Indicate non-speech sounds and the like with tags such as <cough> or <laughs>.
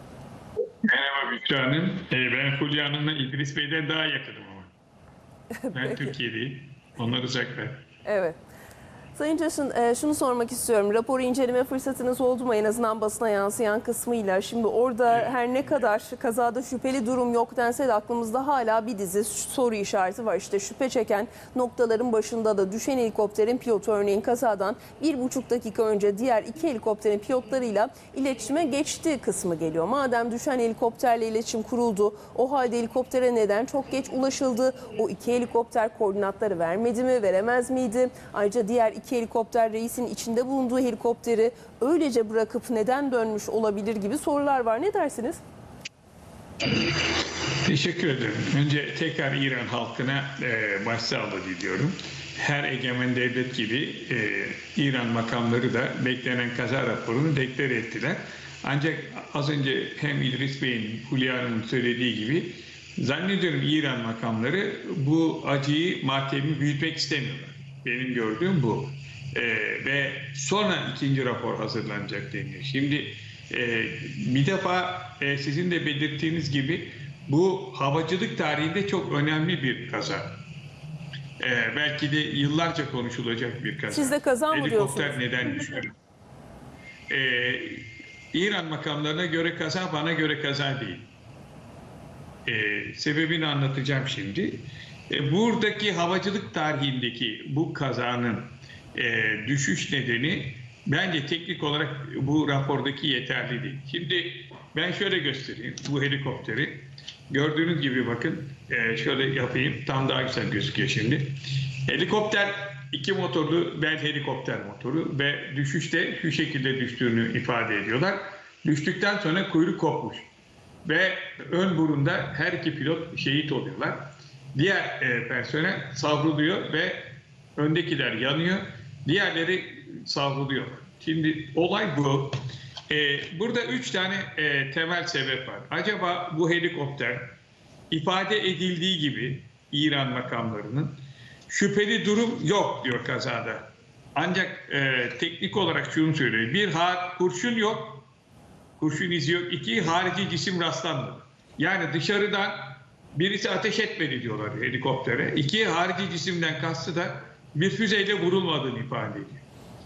Merhaba Büşra Hanım. Ee, ben Fulya Hanım'la İdris Bey'den daha yakınım ama. Ben <laughs> Türkiye'deyim. Onlar uzakta. Evet. Sayın Coşun e, şunu sormak istiyorum. Raporu inceleme fırsatınız oldu mu en azından basına yansıyan kısmıyla? Şimdi orada her ne kadar kazada şüpheli durum yok dense de aklımızda hala bir dizi soru işareti var. İşte şüphe çeken noktaların başında da düşen helikopterin pilotu örneğin kazadan bir buçuk dakika önce diğer iki helikopterin pilotlarıyla iletişime geçti kısmı geliyor. Madem düşen helikopterle iletişim kuruldu o halde helikoptere neden çok geç ulaşıldı? O iki helikopter koordinatları vermedi mi, veremez miydi? Ayrıca diğer iki helikopter reisin içinde bulunduğu helikopteri öylece bırakıp neden dönmüş olabilir gibi sorular var. Ne dersiniz? Teşekkür ederim. Önce tekrar İran halkına e, başsağlığı diliyorum. Her egemen devlet gibi e, İran makamları da beklenen kaza raporunu deklare ettiler. Ancak az önce hem İdris Bey'in, Hülya Hanım'ın söylediği gibi zannediyorum İran makamları bu acıyı, matemi büyütmek istemiyorlar. Benim gördüğüm bu. E, ve sonra ikinci rapor hazırlanacak deniyor. Şimdi e, bir defa e, sizin de belirttiğiniz gibi bu havacılık tarihinde çok önemli bir kaza. E, belki de yıllarca konuşulacak bir kaza. Siz de kaza mı Helikopter neden düştü? E, İran makamlarına göre kaza, bana göre kaza değil. E, sebebini anlatacağım şimdi. E, buradaki havacılık tarihindeki bu kazanın e, düşüş nedeni bence teknik olarak bu rapordaki yeterli değil. Şimdi ben şöyle göstereyim bu helikopteri. Gördüğünüz gibi bakın e, şöyle yapayım tam daha güzel gözüküyor şimdi. Helikopter iki motorlu bel helikopter motoru ve düşüşte şu şekilde düştüğünü ifade ediyorlar. Düştükten sonra kuyruk kopmuş ve ön burunda her iki pilot şehit oluyorlar. Diğer e, personel savruluyor ve öndekiler yanıyor. Diğerleri savruluyor. Şimdi olay bu. E, burada üç tane e, temel sebep var. Acaba bu helikopter ifade edildiği gibi İran makamlarının şüpheli durum yok diyor kazada. Ancak e, teknik olarak şunu söylüyor. Bir har kurşun yok, kurşun izi yok. İki harici cisim rastlanmadı. Yani dışarıdan birisi ateş etmedi diyorlar helikoptere. İki harici cisimden kastı da bir füzeyle vurulmadığını ifade ediyor.